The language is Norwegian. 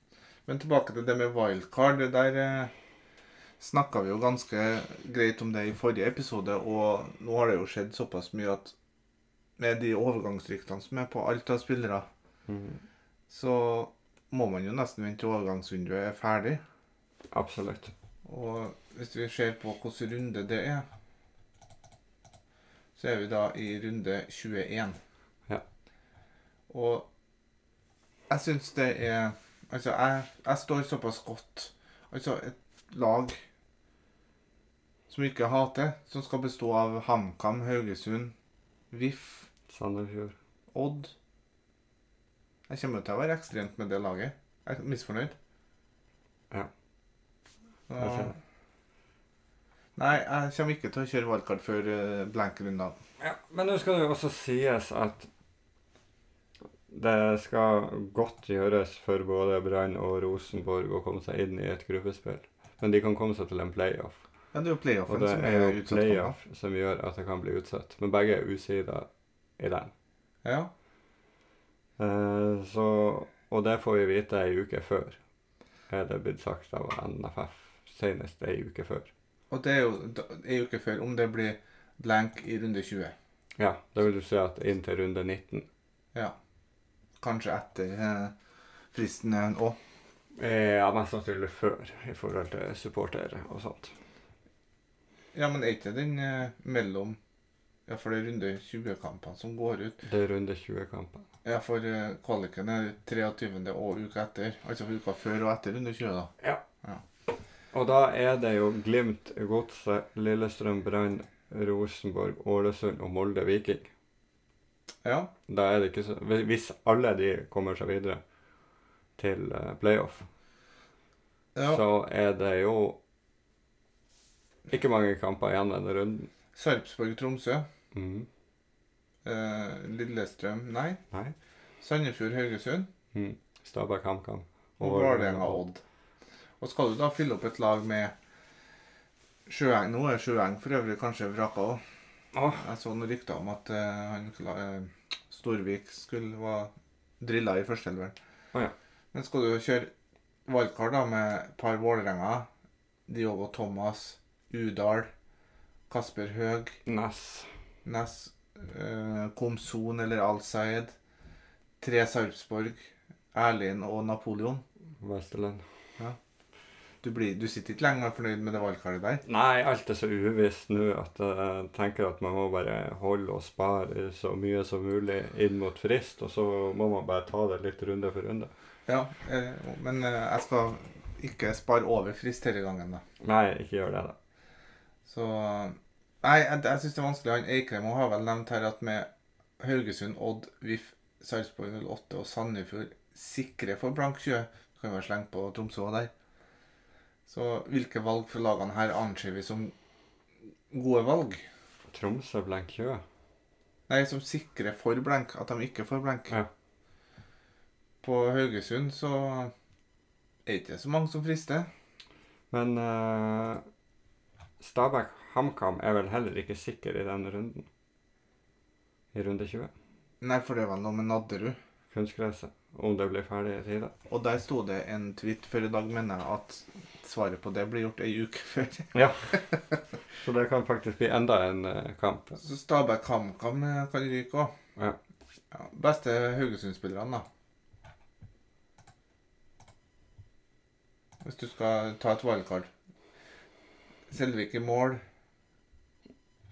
Men tilbake til det med wildcard. Det der eh, snakka vi jo ganske greit om det i forrige episode, og nå har det jo skjedd såpass mye at med de overgangsryktene som er på alt av spillere, Mhm. så må man jo nesten vente til overgangsvinduet er ferdig. Absolutt. Og hvis vi ser på hvilken runde det er, så er vi da i runde 21. Ja. Og jeg syns det er Altså, jeg, jeg står såpass godt. Altså, et lag som ikke hater, som skal bestå av HamKam, Haugesund, VIF, Sandefjord. Odd Jeg kommer til å være ekstremt med det laget. Jeg er misfornøyd. Ja. Så- Jeg ser det. Nei, jeg kommer ikke til å kjøre wildcard før eh, blank-runden. Ja, men nå skal det jo også sies at det skal godt gjøres for både Brann og Rosenborg å komme seg inn i et gruppespill. Men de kan komme seg til en playoff. Ja, det er jo Og playoffen det som er er jo utsatt. for nå. playoff som gjør at det kan bli utsatt. Men begge er usida i den. Ja. Eh, så, og det får vi vite ei uke før, er det blitt sagt av NFF. Senest ei uke før. Og det er jo da- er jo ikke før om det blir blank i runde 20. Ja, det vil du si at inntil runde 19. Ja. Kanskje etter eh, fristen òg. Eh, Ja, mest sannsynlig før, i forhold til supportere og sånt. Ja, men er ikke den eh, mellom Ja, for det er runde 20-kampene som går ut. Det er runde 20-kampen. Ja, for eh, kvaliken er 23. og uka etter. Altså for uka før og etter runde 20, da. Og da er det jo Glimt, Godset, Lillestrøm, Brann, Rosenborg, Ålesund og Molde Viking. Ja. Da er det ikke så hvis- Hvis alle de kommer seg videre til eh, playoff, ja. så er det jo ikke mange kamper igjen denne runden. Sarpsborg-Tromsø. Mhm. Eh, Lillestrøm, nei. Nei. Sandefjord-Haugesund. Mhm. Stabæk, HamKam Og Vålerenga-Odd. Og skal du da fylle opp et lag med Sjøeng Nå er Sjøeng for øvrig kanskje vraka òg. Åh. Jeg så noen rykter om at eh, han Kla- eh, Storvik skulle var drilla i førsteelveren. Å ja. Men skal du kjøre valgkart da med par Vålerenga, Diogo Thomas, Udal, Kasper Høeg Ness. Ness, eh, Komson eller Al-Sayed, Tre Sarpsborg, Erlin og Napoleon. Vesterland. Du, blir, du sitter ikke lenger fornøyd med det valgkartet der. Nei, alt er så uvisst nå at eh, jeg tenker at man må bare holde og spare så mye som mulig inn mot frist, og så må man bare ta det litt runde for runde. Ja, eh, men eh, jeg skal ikke spare over frist denne gangen, da. Nei, ikke gjør det, da. Så Nei, jeg, jeg syns det er vanskelig. Han Eikrem har vel nevnt her at med Haugesund, Odd, VIF, Sarpsborg 08 og Sandefjord sikre for blank 20 Kan være slengt på Tromsø også der. Så hvilke valg fra lagene her anser vi som gode valg? Tromsø blank kjø. Nei, som sikrer for blank, at de ikke får blank. Ja. På Haugesund så er det ikke så mange som frister. Men eh, Stabæk HamKam er vel heller ikke sikker i denne runden. I runde 20. Nei, for det var noe med Nadderud. Kunstgresset. Om det blir ferdig i tide. Og der sto det en tweet før i dag, mener jeg, at svaret på det blir gjort ei uke før. Så det kan faktisk bli enda en eh, kamp. Så Stabæk HamKam eh, kan ryke òg. Ja. Ja, beste Haugesund-spillerne, da. Hvis du skal ta et wildcard. Selvik i mål.